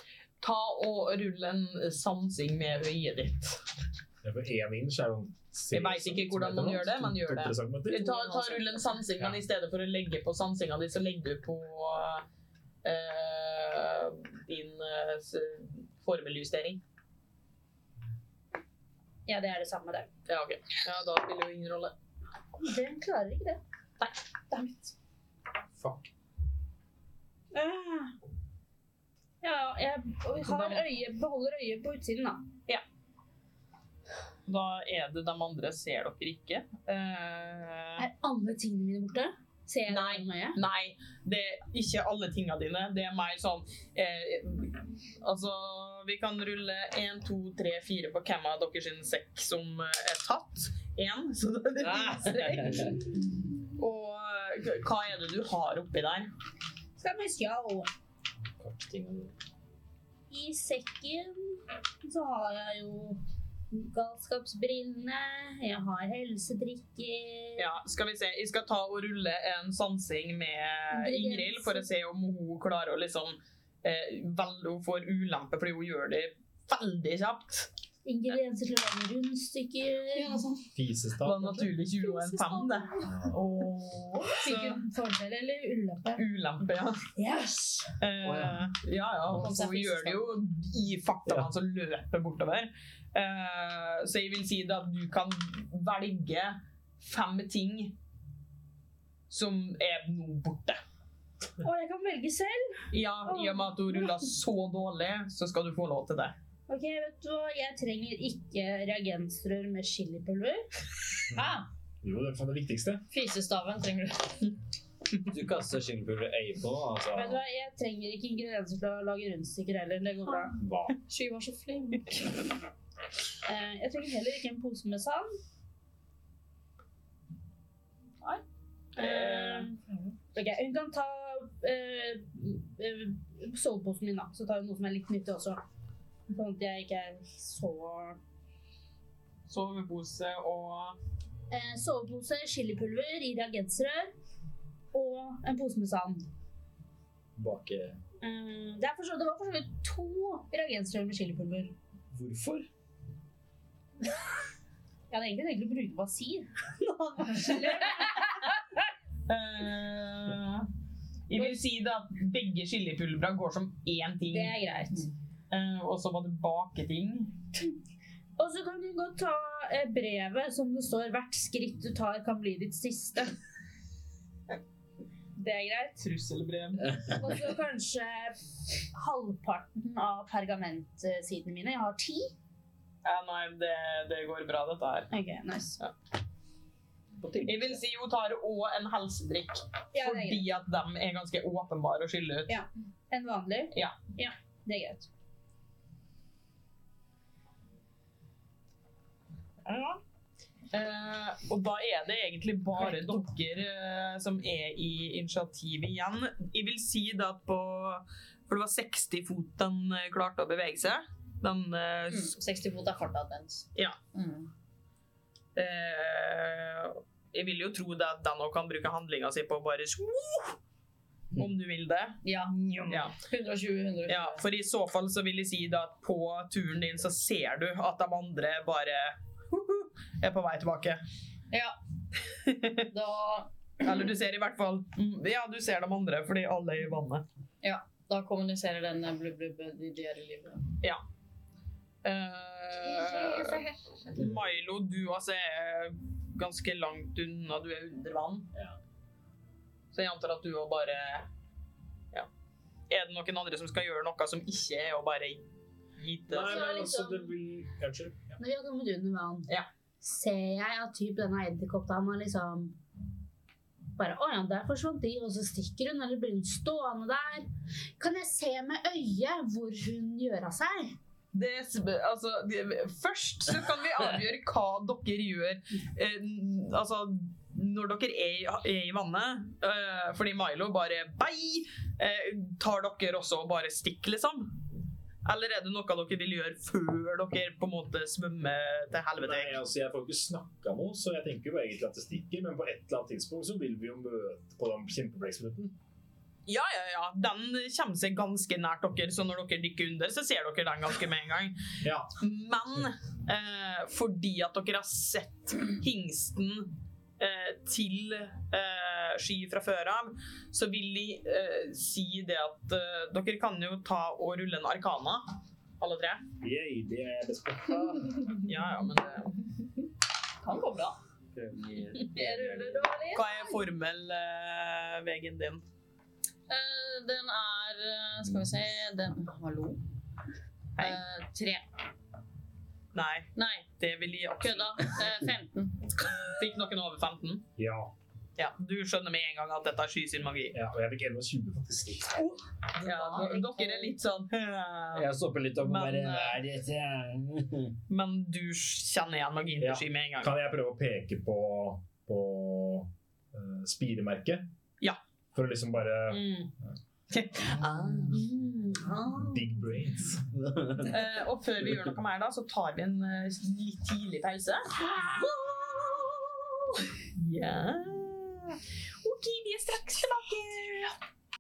Ta og rull en sansing med øyet ditt. Det er for en inch er jo Jeg vet ikke hvordan man gjør det, men gjør det. det. Ta, ta rull en sansing, men i stedet for å legge på sansinga di, så legger du på eh, din eh, s- formeljustering. Ja, det er det samme der. Ja, ok. Ja, da spiller jo ingen rolle. Den klarer ikke det. Fuck. Ja, jeg har øyet, beholder øyet på utsiden, da. Da er det de andre ser dere ikke. Eh, Er alle tingene mine borte? Ser jeg Nei. det med øyet? Nei, det er ikke alle tingene dine. Det er mer sånn eh, Altså, vi kan rulle én, to, tre, fire på hvem av dere sin sekk som eh, er tatt. Én, så da er det din Ah. strekk. Og eh, hva er det du har oppi der? Skal vi sjå. Kort ting om I sekken så har jeg jo galskapsbrillene, jeg har helsedrikker Ja, skal vi se. Jeg skal ta og rulle en sansing med Ingrid for å se om hun klarer å liksom eh, Vel, hun får ulempe fordi hun gjør det veldig kjapt. Ingredienser til å lage rundstykker. Det var Fisestad. naturlig 20 og en fem, det. Fikk hun fordel eller ulempe? Ulempe, ja. Yes! Eh, ja, ja. Kom Og seg så først, gjør det jo i farta han som løper bortover. Eh, så jeg vil si det at du kan velge fem ting som er nå borte. Og jeg kan velge selv. Ja, i og med at hun rulla så dårlig, så skal du få lov til det. Ok, vet du hva? Jeg trenger ikke reagenser med chilipulver. Ah, Jo, det er faen det viktigste. Fisestaven trenger du. Du kaster skilpulver i øyet på noen, Vet du altså. hva? Jeg trenger ikke ingredienser til å lage rundstykker heller. Det går bra. Hva? Sky var så flink. Eh, Jeg trenger heller ikke en pose med sand. Eh, Eh, Ok, Hun kan ta eh, eh, soveposen min, da. Så tar hun noe som er litt nyttig også. Sånn at jeg ikke er så Sovepose og eh, Sovepose, chilipulver i reagensrør og en pose med sand. Bake Eh, det, er for så, det var for så vidt to reagensrør med chilipulver. Hvorfor? Jeg hadde egentlig tenkt å bruke basir. Nå hadde det vært slem. eh, Jeg vil si det at begge chilipulvera går som én ting. Det er greit. Eh, og så var det baketing. Og så kan du godt ta eh, brevet som det står 'Hvert skritt du tar, kan bli ditt siste'. Det er greit. Trusselbrev. Og så kanskje halvparten av pergamentsidene mine. Jeg har ti. Ja, Eh, nei, det, det går bra, dette her. Ok, nice. Jeg vil si hun tar òg en helsedrikk, Ja, det er greit. fordi at de er ganske åpenbare å skylle ut. Ja. En vanlig? Ja. ja. Det er greit. Ja. Eh, og da er det egentlig bare dere eh, som er i initiativ igjen. Jeg vil si da at på For det var 60 fot den eh, klarte å bevege seg. Den eh, Mm, 60 fot er farta dens. Ja. Mm. Eh, jeg vil jo tro det at den også kan bruke handlinga si på å bare swoop, Om du vil det. Ja. Ja. 120-120. ja, For i så fall så vil jeg si da at på turen din så ser du at de andre bare er på vei tilbake. Da, Eller du ser i hvert fall mm, Ja, du ser de andre fordi alle er i vannet. da kommuniserer den eh, blubb, blubb, de dyre livet. Eh, Milo, du altså er ganske langt unna. Du er under vann. Så jeg antar at du òg bare Ja. Er det noen andre som skal gjøre noe som ikke er å bare gite? Nei, men altså, sånn- liksom- det vil Unnskyld. Ja. Når vi har kommet under vann, Ja. ser jeg at typ denne edderkoppdama liksom bare Å ja, der forsvant de, og så stikker hun, eller blir hun stående der? Kan jeg se med øyet hvor hun gjør av seg? Det, er sp- altså, det- først så kan vi avgjøre hva dere gjør eh, n- altså, når dere er, i- er i vannet. Eh, fordi Milo bare Bei! Eh, tar dere også og bare stikker, liksom? Eller er det noe dere vil gjøre før dere på en måte svømmer til helvete? Nei, altså, jeg får jo ikke snakka noe, så jeg tenker jo egentlig at det stikker. Men på et eller annet tidspunkt så vil vi jo møte på den kjempeblekksprutten. Ja, ja, ja. Den kommer seg ganske nært dere, så når dere dykker under, så ser dere den ganske med en gang. Ja. Men eh, fordi at dere har sett hingsten eh, til eh, Sky fra før av, så vil de eh, si det at eh, dere kan jo ta og rulle en arkana, alle tre. Yay, det er jeg best på. Ja, ja, men eh, Kan gå bra. Jeg ruller dårlig. hva er formelvegen din? Eh, den er eh, Skal vi se den, Hallo. Hei. Eh, tre. Nei, Nei, det vil de absolutt. kødda. Eh, 15. Fikk noen over 15? Ja. Ja, du skjønner med en gang at dette er Sky sin magi. ja. Og jeg fikk 21, faktisk. Ja, d- dere er litt sånn Jeg stopper litt opp og Men, bare eh, Nei, dette er- Men du kjenner igjen magien Ja. til Sky med en gang. Kan jeg prøve å peke på, på eh, spiremerket? Ja. For å liksom bare Mm. Big brains. Eh, og før vi gjør noe mer, da, så tar vi en eh, litt tidlig pause. Ja OK, vi er straks tilbake.